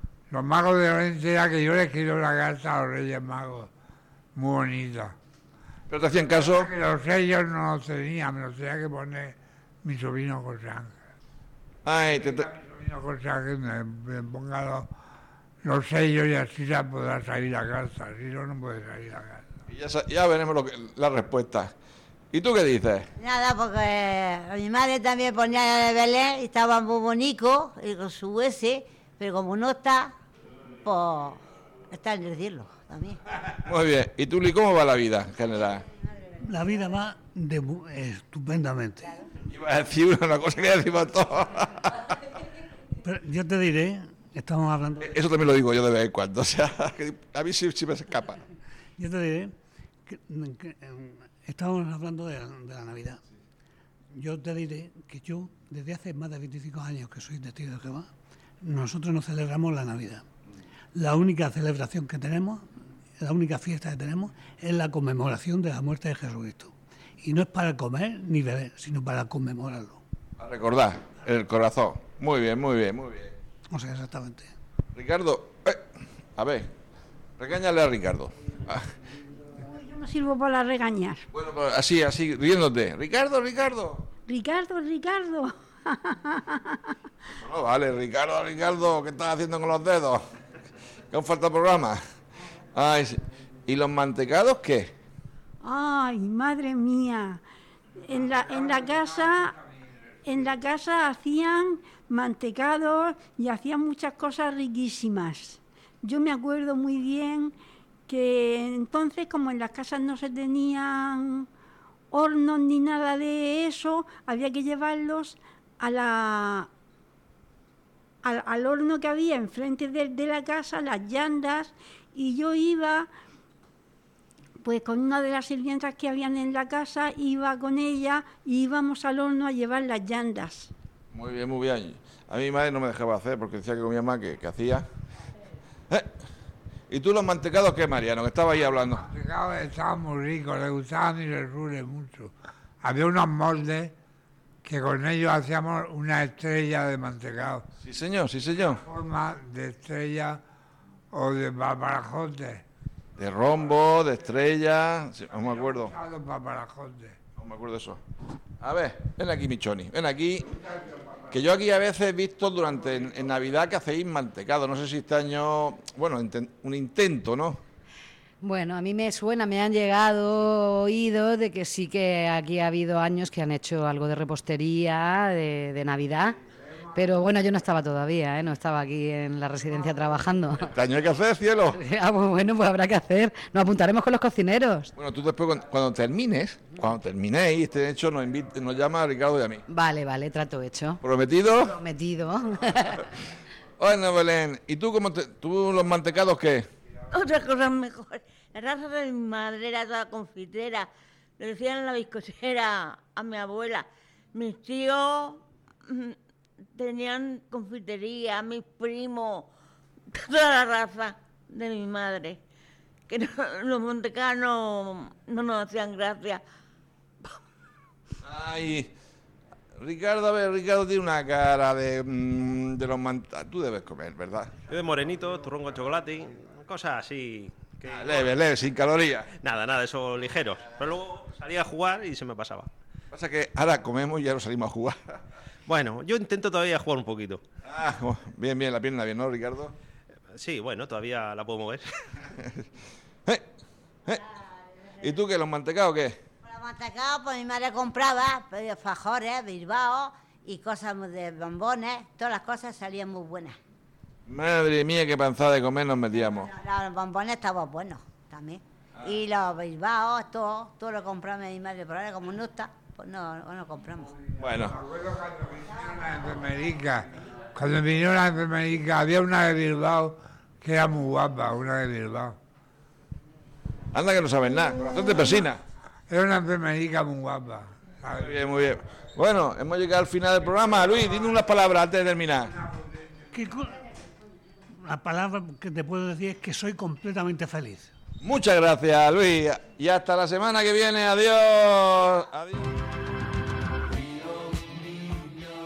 Los magos de Oriente era que yo le escribo la carta a los Reyes Magos, muy bonita. Pero te hacían caso. Que los sellos no los tenía, me los tenía que poner mi sobrino José Ángel. Ay, te tra- Mi sobrino José Ángel me, me ponga los, los sellos y así ya podrá salir la carta, si no, no puede salir la carta. y ya, sa- ya veremos lo que- la respuesta. ¿Y tú qué dices? Nada, porque mi madre también ponía de Belén y estaba muy bonito y con su S, pero como no está, pues está en el cielo también. Muy bien. ¿Y tú, Lee, cómo va la vida en general? La vida va de bu- estupendamente. Iba a decir una cosa que ya decimos todos. Pero yo te diré, estamos hablando, Eso también lo digo yo de vez en cuando. O sea, que a mí sí, sí me se escapa. yo te diré este que, que, em, estamos hablando de, de la Navidad. Yo te diré que yo, desde hace más de 25 años que soy testigo de Jehová, nosotros no celebramos la Navidad. La única celebración que tenemos, la única fiesta que tenemos, es la conmemoración de la muerte de Jesucristo. Y no es para comer ni beber, sino para conmemorarlo. A recordar, en el corazón. Muy bien, muy bien, muy bien. O sea, exactamente. Ricardo, eh, a ver, regáñale a Ricardo. Ah, Yo no sirvo para regañar. bueno, pero así, así, riéndote. Ricardo, Ricardo. Ricardo, Ricardo. No, vale, Ricardo, Ricardo, ¿qué estás haciendo con los dedos? Que aún falta programa. Ay, sí. ¿Y los mantecados qué? Ay, madre mía. En la, en la casa, en la casa hacían mantecados y hacían muchas cosas riquísimas. Yo me acuerdo muy bien que entonces, como en las casas no se tenían hornos ni nada de eso, había que llevarlos a la, al, al horno que había enfrente de, de la casa, las llandas, y yo iba pues con una de las sirvientas que habían en la casa, iba con ella y íbamos al horno a llevar las llandas. Muy bien, muy bien. A mí mi madre no me dejaba hacer porque decía que comía más que, que hacía. Eh, ¿Y tú los mantecados qué, Mariano? Que estaba ahí hablando. Estaba- Estaba muy rico, le gustaba a mi Jesús mucho. Había unos moldes que con ellos hacíamos una estrella de mantecado, Sí, señor, sí, señor. forma de estrella o de paparajote. De rombo, de estrella. sí, no me acuerdo. Los paparajotes. No me acuerdo eso. A ver, ven aquí, Michoni. Ven aquí. Que yo aquí a veces he visto durante en, en Navidad que hacéis mantecado. No sé si este año. Bueno, inten- un intento, ¿no? Bueno, a mí me suena, me han llegado oídos de que sí que aquí ha habido años que han hecho algo de repostería, de, de Navidad. Pero bueno, yo no estaba todavía, ¿eh? no estaba aquí en la residencia trabajando. Este año hay que hacer, cielo. Ah, pues bueno, pues habrá que hacer. Nos apuntaremos con los cocineros. Bueno, tú después, cuando, cuando termines, cuando terminéis este hecho, nos, invite- nos llama a Ricardo y a mí. Vale, vale, trato hecho. ¿Prometido? Prometido. Bueno, Belén, ¿y tú cómo te, tú los mantecados qué? Otra cosa mejor. La raza de mi madre era toda confitera. Le decían la bizcochera a mi abuela. Mis tíos mm, tenían confitería, mis primos, toda la raza de mi madre. Que no- los montecanos no nos hacían gracia. Ay, Ricardo, a ver, Ricardo tiene una cara de, mm, de los mantecados. Tú debes comer, ¿verdad? Yo de morenito, turrón con chocolate, cosas así. que- Ah, Leve, leve, sin calorías. Nada, nada, eso ligero. Pero luego salía a jugar y se me pasaba. Pasa que ahora comemos y ya no salimos a jugar. Bueno, yo intento todavía jugar un poquito. Ah, oh, bien, bien, la pierna bien, ¿no, Ricardo? Sí, bueno, todavía la puedo mover. Eh, eh. ¿Y tú qué, los mantecados qué? Para mantecado, pues mi madre compraba pues, fajores, bilbao y cosas de bombones, todas las cosas salían muy buenas. Madre mía, qué panzada de comer nos metíamos. Los bombones estaban buenos también. Y los bilbaos, todo, todo lo compraba mi madre, pero ahora como no está, pues no, no lo compramos. Bueno, Recuerdo cuando vinieron las enfermericas, cuando vinieron las enfermericas, había una de Bilbao que era muy guapa, una de Bilbao. anda que no sabes nada, corazón de persina. Era una enfermerica muy guapa. Muy bien, muy bien. Bueno, hemos llegado al final del programa. Luis, dime unas palabras antes de terminar. ¿Qué co- la palabra que te puedo decir es que soy completamente feliz. Muchas gracias, Luis. Y hasta la semana que viene. Adiós. Adiós.